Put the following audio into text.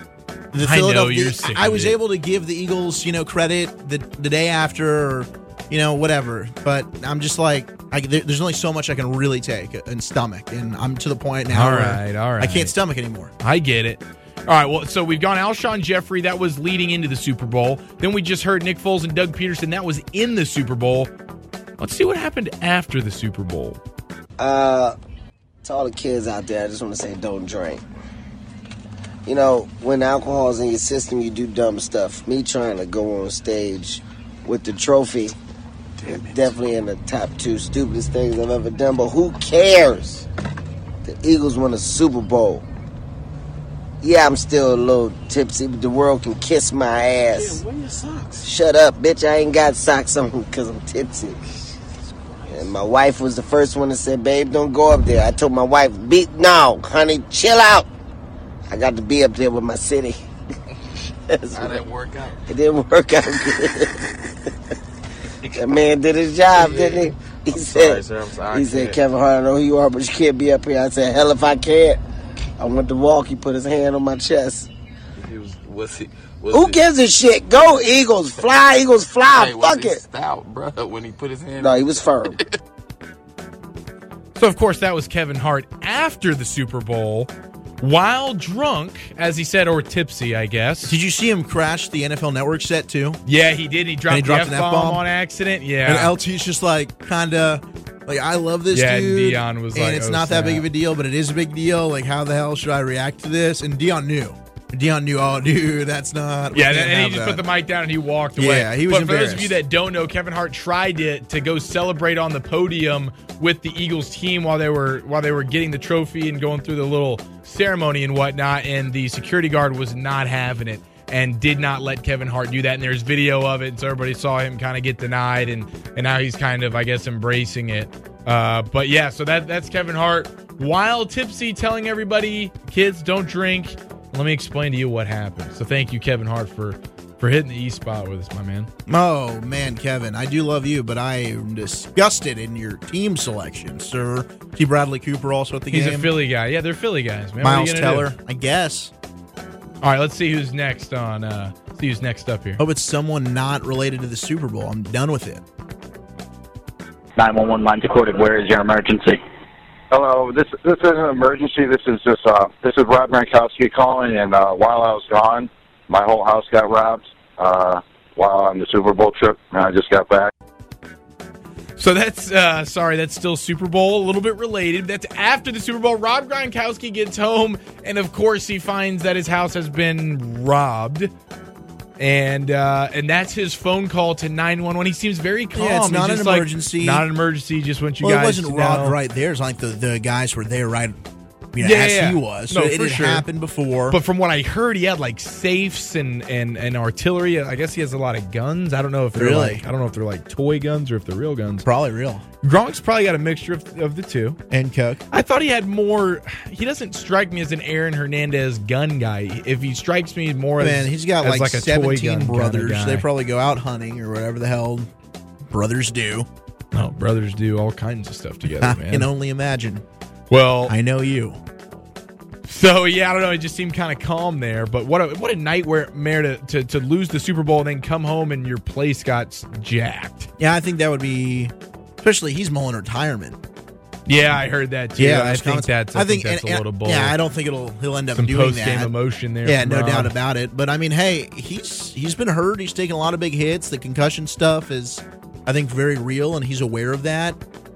The I know, Philadelphia- you're sick I, I of was it. able to give the Eagles, you know, credit the the day after, or you know, whatever. But I'm just like, I, there, there's only so much I can really take and stomach, and I'm to the point now. All where right, all I right. can't stomach anymore. I get it. All right, well, so we've gone Alshon Jeffrey. That was leading into the Super Bowl. Then we just heard Nick Foles and Doug Peterson. That was in the Super Bowl. Let's see what happened after the Super Bowl. Uh, to all the kids out there, I just want to say don't drink. You know, when alcohol's in your system, you do dumb stuff. Me trying to go on stage with the trophy, definitely in the top two stupidest things I've ever done. But who cares? The Eagles won a Super Bowl. Yeah, I'm still a little tipsy, but the world can kiss my ass. Shut up, bitch. I ain't got socks on because I'm tipsy. And my wife was the first one to say, babe, don't go up there. I told my wife, beat no, honey, chill out. I got to be up there with my city. How did it work out? It didn't work out good. that man did his job, didn't he? He said, he said, Kevin Hart, I know who you are, but you can't be up here. I said, hell if I can. I went to walk. He put his hand on my chest. He was was he Who gives a shit? Go Eagles, fly Eagles, Ah, fly. Fuck it. stout, bro? When he put his hand No, he was firm. So, of course, that was Kevin Hart after the Super Bowl, while drunk, as he said, or tipsy, I guess. Did you see him crash the NFL Network set too? yeah, he did. He dropped, And he dropped the an F-bomb, F-bomb? on accident. And Yeah. LT's just like kind of like I love this Yeah, and dude. Dion was and like, it's "Oh, not that big snap." of a deal, but it is a big deal. Like how the hell should I react to this? And Dion knew. Dion knew. Oh, dude, that's not. we yeah, can't and he have just that." put the mic down and he walked away. Yeah, he was But for those of you embarrassed. that don't know, Kevin Hart tried to, to go celebrate on the podium with the Eagles team while they were while they were getting the trophy and going through the little ceremony and whatnot, and the security guard was not having it and did not let Kevin Hart do that. And there's video of it, and so everybody saw him kind of get denied, and and now he's kind of I guess embracing it. Uh, but yeah, so that that's Kevin Hart while tipsy telling everybody, kids don't drink. Let me explain to you what happened. So thank you, Kevin Hart, for for hitting the E spot with us, my man. Oh man, Kevin, I do love you, but I am disgusted in your team selection, sir. See Bradley Cooper also at the He's game. a Philly guy. Yeah, they're Philly guys, man. What are you Miles gonna do? Teller, I guess. All right, let's see who's next on. uh See who's next up here. Hope it's someone not related to the Super Bowl. I'm done with it. 911 line quoted. Where is your emergency? Hello, this this isn't an emergency. This is just uh, this is Rob Gronkowski calling, and uh, while I was gone, my whole house got robbed uh, while on the Super Bowl trip, and I just got back. So that's uh sorry, that's still Super Bowl, a little bit related. That's after the Super Bowl. Rob Gronkowski gets home, and of course he finds that his house has been robbed. And uh, and that's his phone call to nine one one. He seems very calm. Yeah, it's He's not an just like, emergency. not an emergency. Just want you well, guys. it wasn't to robbed know. right there. It's like the, the guys were there right, you know, Yeah, as yeah, he yeah. was. No, So it for had sure. happened before. But from what I heard, he had like safes and and and artillery. I guess he has a lot of guns. I don't know if they're Really? like I don't know if they're like toy guns or if they're real guns. probably real. Gronk's probably got a mixture of, of the two. And Cook. I thought he had more. He doesn't strike me as an Aaron Hernandez gun guy. If he strikes me more as Man, he's got as like, a toy 17 gun kinda brothers. guy. They probably go out hunting or whatever the hell brothers do. oh, brothers do all kinds of stuff together, I Oh, man. can only imagine. well, I know you. So yeah, I don't know. It just seemed kind of calm there. But what a what a nightmare to, to to lose the Super Bowl and then come home and your place got s- jacked. Yeah, I think that would be, especially he's mulling retirement. Yeah, I heard that too. I those think comments- that's I, think, that's and- a and- little bold. Yeah, I don't think it'll he'll end up some doing post game that. emotion there. Yeah, from uh, no Rob. doubt about it. But I mean, hey, he's he's been hurt. He's taken a lot of big hits. The concussion stuff is, I think, very real, and he's aware of that.